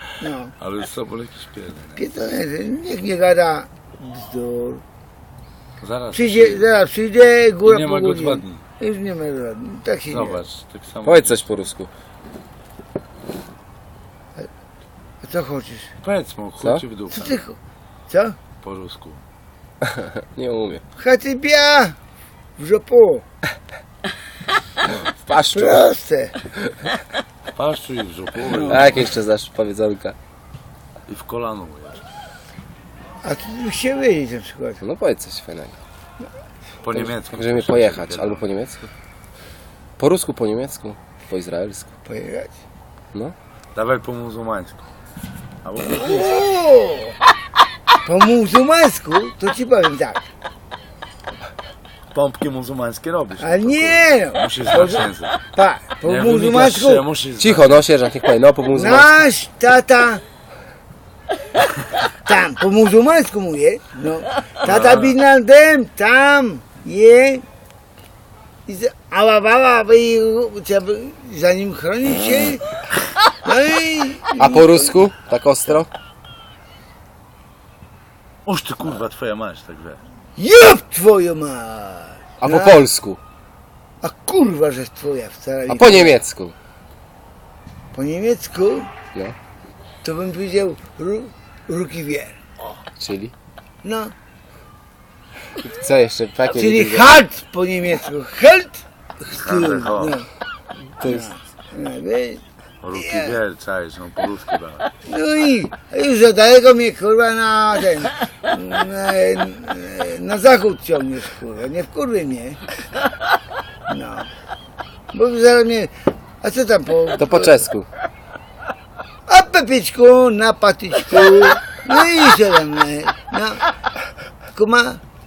No, Ale z sobą jakiś pierdol. pierdolę, niech nie gada bzdur. Zaraz. Przyjdzie, zaraz przyjdzie, góra Nie po ma go dwa dni. Już nie ma go, tak się nie Zobacz, tak samo. Powiedz coś po rusku. A co chcesz? Powiedz mu, Co? chuj ci w dupę. Co ty, co? Po rusku. Nie umiem. Chaty bia w żopu, W paszczu. proste. W paszczu i w żopu A jak jeszcze znasz powiedzonka? i w kolano mu jeszcze. A ty byś się wiedzieć na przykład. No powiedz coś fajnego. Po niemiecku. Tak, Żeby pojechać. Albo po niemiecku. Po rusku, po niemiecku. Po izraelsku. Pojechać. Dawaj po muzułmańsku. Albo O! Po muzułmańsku to ci powiem tak. Pompki muzułmańskie robisz. A nie no. Musisz znać język. Pa, po Nie muzułmańsku się, musisz znać. Cicho, no sierżant, niech powie. No po muzułmańsku. nasz tata tam, po muzułmańsku mówię, no. Tata bin Laden tam je i za- ała bała, by trzeba za nim chronić się. No i A po rusku? Tak ostro? Oż ty kurwa, twoja mać tak wie. Jeb twoją mać. A po polsku? A kurwa, że twoja wcale A nie- po niemiecku? po niemiecku No. to bym powiedział ru, rukiwier. Czyli? No, Co jeszcze? Takie czyli halt po niemiecku. Halt. No, To jest... no, wiesz? Ruki wiel, czaisz, no po rusku. No i już za daleko mnie kurwa na ten, na, na zachód ciągniesz kurwa, nie wkurwy mnie. No. Bo zaraz mnie, a co tam po... To po czesku. A pepiczku na patyczku, no i co tam, e, no. Kuma?